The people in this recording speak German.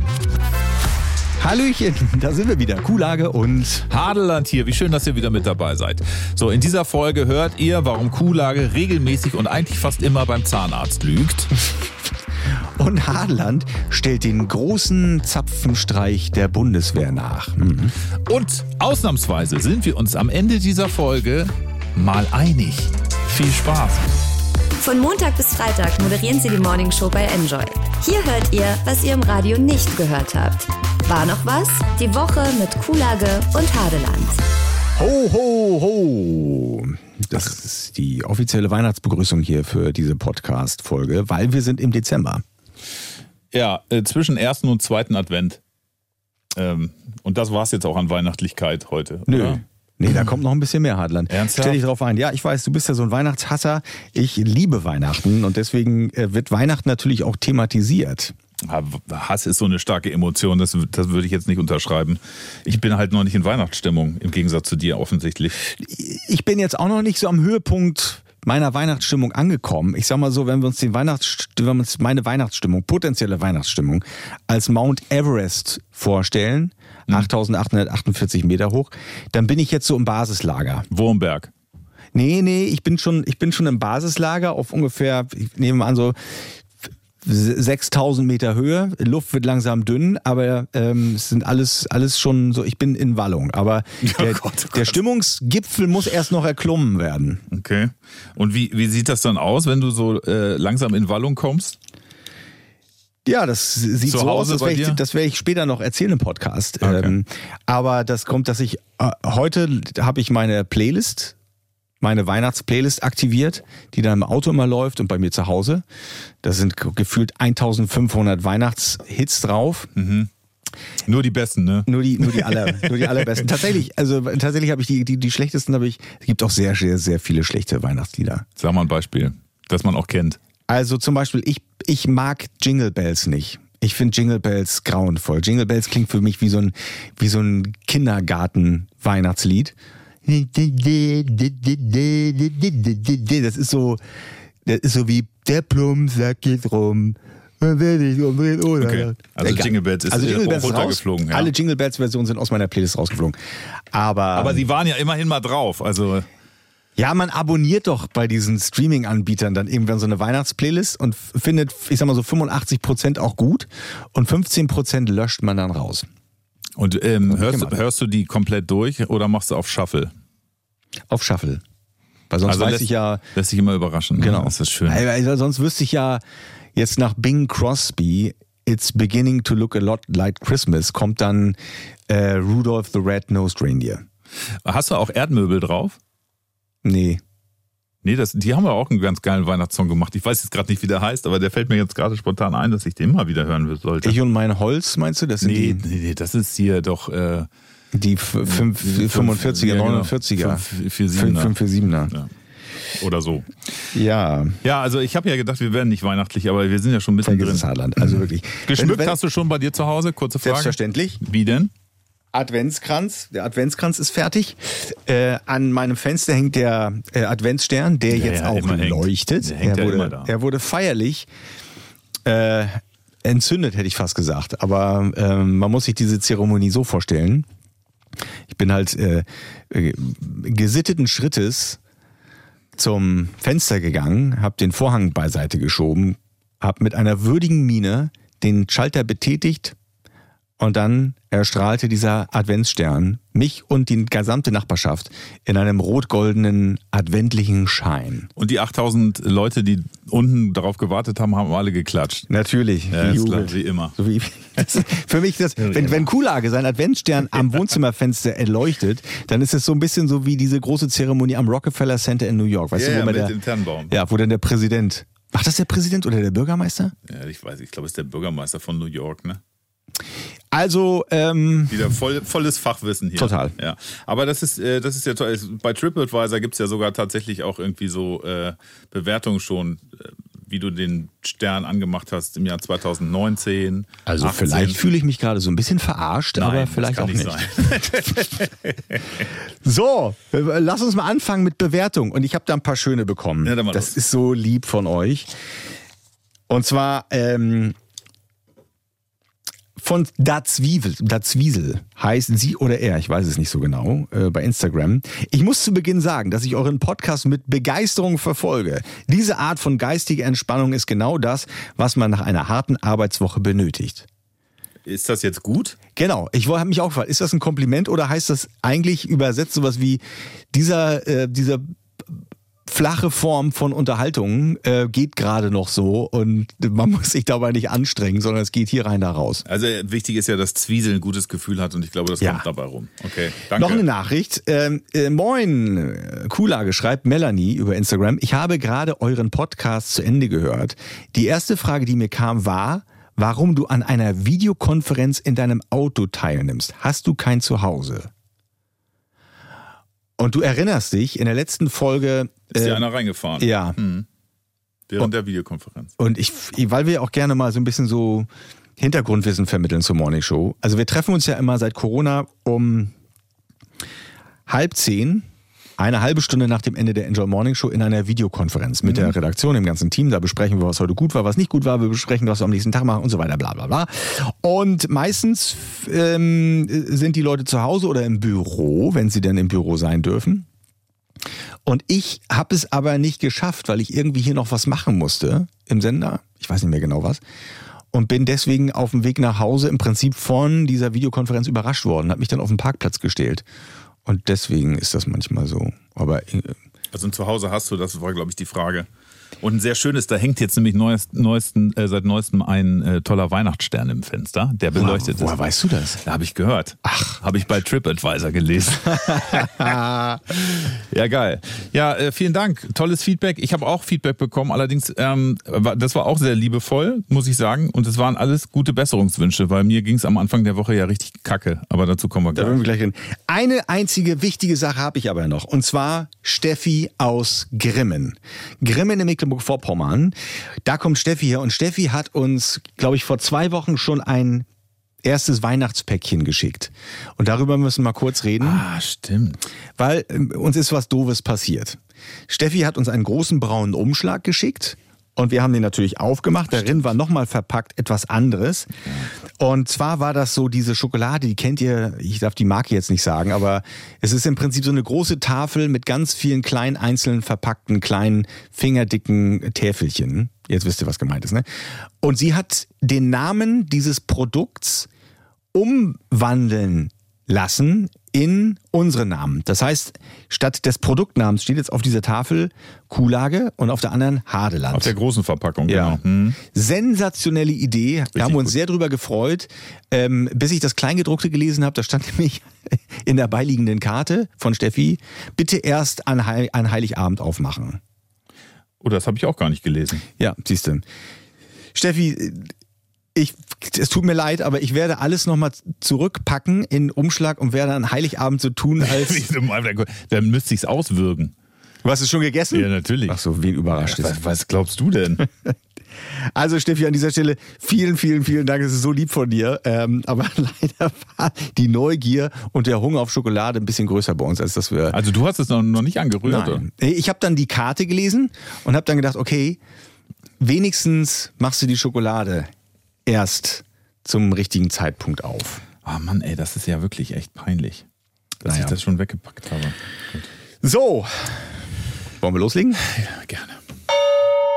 Hallöchen, da sind wir wieder. Kuhlage und Hadeland hier, wie schön, dass ihr wieder mit dabei seid. So, in dieser Folge hört ihr, warum Kuhlage regelmäßig und eigentlich fast immer beim Zahnarzt lügt. Und Hadeland stellt den großen Zapfenstreich der Bundeswehr nach. Mhm. Und ausnahmsweise sind wir uns am Ende dieser Folge mal einig. Viel Spaß. Von Montag bis Freitag moderieren sie die Morning Show bei Enjoy. Hier hört ihr, was ihr im Radio nicht gehört habt. War noch was? Die Woche mit Kuhlage und Hadeland. Ho, ho, ho. Das ist die offizielle Weihnachtsbegrüßung hier für diese Podcast-Folge, weil wir sind im Dezember. Ja, äh, zwischen ersten und zweiten Advent. Ähm, und das war's jetzt auch an Weihnachtlichkeit heute. Nö. Oder? Nee, da kommt noch ein bisschen mehr, Hadland. Ernsthaft? Stell dich drauf ein. Ja, ich weiß, du bist ja so ein Weihnachtshasser. Ich liebe Weihnachten und deswegen äh, wird Weihnachten natürlich auch thematisiert. Hass ist so eine starke Emotion, das, das würde ich jetzt nicht unterschreiben. Ich bin halt noch nicht in Weihnachtsstimmung, im Gegensatz zu dir offensichtlich. Ich bin jetzt auch noch nicht so am Höhepunkt meiner Weihnachtsstimmung angekommen. Ich sag mal so, wenn wir uns den Weihnachts wenn wir uns meine Weihnachtsstimmung, potenzielle Weihnachtsstimmung als Mount Everest vorstellen, 8848 Meter hoch, dann bin ich jetzt so im Basislager. Wurmberg. Nee, nee, ich bin schon, ich bin schon im Basislager auf ungefähr, ich nehme mal an, so 6000 Meter Höhe. Luft wird langsam dünn, aber ähm, es sind alles, alles schon so, ich bin in Wallung. Aber der, Gott, oh Gott. der Stimmungsgipfel muss erst noch erklommen werden. Okay. Und wie, wie sieht das dann aus, wenn du so äh, langsam in Wallung kommst? Ja, das sieht Zu so aus, das werde ich, das werde ich später noch erzählen im Podcast. Okay. Ähm, aber das kommt, dass ich äh, heute habe ich meine Playlist, meine Weihnachtsplaylist aktiviert, die dann im Auto immer läuft und bei mir zu Hause. Da sind ge- gefühlt 1500 Weihnachtshits drauf. Nur die Besten, ne? Nur die, nur die aller, nur die allerbesten. Tatsächlich, also tatsächlich habe ich die, die, die schlechtesten habe ich. Es gibt auch sehr, sehr, sehr viele schlechte Weihnachtslieder. Sag mal ein Beispiel, das man auch kennt. Also zum Beispiel, ich, ich mag Jingle Bells nicht. Ich finde Jingle Bells grauenvoll. Jingle Bells klingt für mich wie so ein, wie so ein Kindergarten-Weihnachtslied. Das ist so, das ist so wie der Plumpsack geht rum. Und wer dich umdreht, oder? Okay. Also Jingle Bells ist, äh, ist runtergeflogen, raus. ja. Alle Jingle Bells Versionen sind aus meiner Playlist rausgeflogen. Aber, Aber sie waren ja immerhin mal drauf. Also ja, man abonniert doch bei diesen Streaming-Anbietern dann irgendwann so eine Weihnachtsplaylist und findet, ich sag mal so 85% auch gut und 15% löscht man dann raus. Und ähm, hörst, hörst du die komplett durch oder machst du auf Shuffle? Auf Shuffle. Weil sonst weiß Also lässt, ich ja, lässt sich immer überraschen. ne? genau. Das ist schön. Weil sonst wüsste ich ja jetzt nach Bing Crosby, It's beginning to look a lot like Christmas, kommt dann äh, Rudolph the Red-Nosed Reindeer. Hast du auch Erdmöbel drauf? Nee. Nee, das, die haben ja auch einen ganz geilen Weihnachtssong gemacht. Ich weiß jetzt gerade nicht, wie der heißt, aber der fällt mir jetzt gerade spontan ein, dass ich den mal wieder hören sollte. Ich und mein Holz, meinst du? Das sind nee, die, nee, nee, das ist hier doch äh, die f- fünf- 45er, ja, genau. 49er. Fünf- vier Siebener. 547er. Ja. Oder so. Ja. Ja, also ich habe ja gedacht, wir wären nicht weihnachtlich, aber wir sind ja schon ein bisschen Vergiss drin. es, Harland. Also wirklich. Geschmückt Wenn- wenn- hast du schon bei dir zu Hause? Kurze Frage. Selbstverständlich. Wie denn? Adventskranz. Der Adventskranz ist fertig. Äh, an meinem Fenster hängt der äh, Adventsstern, der Der jetzt ja auch leuchtet. Der hängt er, ja wurde, immer da. er wurde feierlich äh, entzündet, hätte ich fast gesagt. Aber ähm, man muss sich diese Zeremonie so vorstellen. Ich bin halt äh, äh, gesitteten Schrittes zum Fenster gegangen, habe den Vorhang beiseite geschoben, habe mit einer würdigen Miene den Schalter betätigt und dann erstrahlte dieser Adventsstern mich und die gesamte Nachbarschaft in einem rot-goldenen adventlichen Schein. Und die 8000 Leute, die unten darauf gewartet haben, haben alle geklatscht. Natürlich, Ja, ist klar, wie immer. So wie, das für mich das, wenn, wenn Kulage seinen Adventsstern am Wohnzimmerfenster erleuchtet, dann ist es so ein bisschen so wie diese große Zeremonie am Rockefeller Center in New York. Weißt Ja, du, wo mit der, dem Tannenbaum. Ja, wo dann der Präsident. Macht das der Präsident oder der Bürgermeister? Ja, ich weiß, ich glaube, es ist der Bürgermeister von New York, ne? Also, ähm, Wieder voll, volles Fachwissen hier. Total. Ja. Aber das ist, äh, das ist ja toll. Bei TripAdvisor gibt es ja sogar tatsächlich auch irgendwie so äh, Bewertungen schon, äh, wie du den Stern angemacht hast im Jahr 2019. Also 18. vielleicht fühle ich mich gerade so ein bisschen verarscht, Nein, aber vielleicht auch nicht. so, lass uns mal anfangen mit Bewertung. Und ich habe da ein paar schöne bekommen. Ja, das los. ist so lieb von euch. Und zwar ähm, von Dazwiesel, Dazwiesel heißt sie oder er, ich weiß es nicht so genau, äh, bei Instagram. Ich muss zu Beginn sagen, dass ich euren Podcast mit Begeisterung verfolge. Diese Art von geistiger Entspannung ist genau das, was man nach einer harten Arbeitswoche benötigt. Ist das jetzt gut? Genau, ich habe mich auch gefragt, ist das ein Kompliment oder heißt das eigentlich übersetzt sowas wie dieser, äh, dieser flache Form von Unterhaltung äh, geht gerade noch so und man muss sich dabei nicht anstrengen, sondern es geht hier rein da raus. Also wichtig ist ja, dass Zwiesel ein gutes Gefühl hat und ich glaube, das ja. kommt dabei rum. Okay, danke. Noch eine Nachricht. Ähm, äh, moin, Kuhlage schreibt Melanie über Instagram. Ich habe gerade euren Podcast zu Ende gehört. Die erste Frage, die mir kam, war, warum du an einer Videokonferenz in deinem Auto teilnimmst. Hast du kein Zuhause? Und du erinnerst dich, in der letzten Folge. Ist dir äh, einer reingefahren? Ja. Hm. Während und, der Videokonferenz. Und ich, weil wir auch gerne mal so ein bisschen so Hintergrundwissen vermitteln zur Morning Show. Also wir treffen uns ja immer seit Corona um halb zehn eine halbe Stunde nach dem Ende der Enjoy Morning Show in einer Videokonferenz mit mhm. der Redaktion, dem ganzen Team. Da besprechen wir, was heute gut war, was nicht gut war. Wir besprechen, was wir am nächsten Tag machen und so weiter, bla bla bla. Und meistens ähm, sind die Leute zu Hause oder im Büro, wenn sie denn im Büro sein dürfen. Und ich habe es aber nicht geschafft, weil ich irgendwie hier noch was machen musste im Sender. Ich weiß nicht mehr genau was. Und bin deswegen auf dem Weg nach Hause im Prinzip von dieser Videokonferenz überrascht worden, habe mich dann auf den Parkplatz gestellt und deswegen ist das manchmal so. Aber äh, also ein Zuhause hast du, das war, glaube ich, die Frage. Und ein sehr schönes, da hängt jetzt nämlich neuest, neuesten, äh, seit neuestem ein äh, toller Weihnachtsstern im Fenster, der beleuchtet wow, woher ist. Woher weißt du das? Da habe ich gehört. Ach. Habe ich bei TripAdvisor gelesen. ja, geil. Ja, äh, vielen Dank. Tolles Feedback. Ich habe auch Feedback bekommen, allerdings, ähm, das war auch sehr liebevoll, muss ich sagen. Und es waren alles gute Besserungswünsche, weil mir ging es am Anfang der Woche ja richtig kacke. Aber dazu kommen wir gleich. Da wir gleich reden. Eine einzige wichtige Sache habe ich aber noch. Und zwar Steffi aus Grimmen. Grimmen im Mecklenburg-Vorpommern. Da kommt Steffi her und Steffi hat uns, glaube ich, vor zwei Wochen schon ein erstes Weihnachtspäckchen geschickt. Und darüber müssen wir mal kurz reden. Ah, stimmt. Weil äh, uns ist was Doofes passiert. Steffi hat uns einen großen braunen Umschlag geschickt und wir haben den natürlich aufgemacht. Darin war nochmal verpackt etwas anderes. Und zwar war das so diese Schokolade, die kennt ihr, ich darf die Marke jetzt nicht sagen, aber es ist im Prinzip so eine große Tafel mit ganz vielen kleinen einzeln verpackten, kleinen, fingerdicken Täfelchen. Jetzt wisst ihr, was gemeint ist, ne? Und sie hat den Namen dieses Produkts umwandeln lassen in unsere Namen. Das heißt, statt des Produktnamens steht jetzt auf dieser Tafel Kuhlage und auf der anderen Hadeland. Auf der großen Verpackung, ja. genau. Hm. Sensationelle Idee. Richtig wir haben uns gut. sehr drüber gefreut. Ähm, bis ich das Kleingedruckte gelesen habe, da stand nämlich in der beiliegenden Karte von Steffi, bitte erst an, Heil an Heiligabend aufmachen. Oh, das habe ich auch gar nicht gelesen. Ja, siehst du. Steffi, ich, es tut mir leid, aber ich werde alles nochmal zurückpacken in Umschlag und werde an Heiligabend so tun, als. Dann müsste ich es auswürgen. Du hast es schon gegessen? Ja, natürlich. Ach so, wen überrascht ja, was, was glaubst du denn? Also Steffi, an dieser Stelle vielen, vielen, vielen Dank. Es ist so lieb von dir. Ähm, aber leider war die Neugier und der Hunger auf Schokolade ein bisschen größer bei uns, als dass wir. Also du hast es noch, noch nicht angerührt? Nein. Ich habe dann die Karte gelesen und habe dann gedacht, okay, wenigstens machst du die Schokolade erst zum richtigen Zeitpunkt auf. Ah oh Mann, ey, das ist ja wirklich echt peinlich, dass naja. ich das schon weggepackt habe. Gut. So, wollen wir loslegen? Ja, gerne.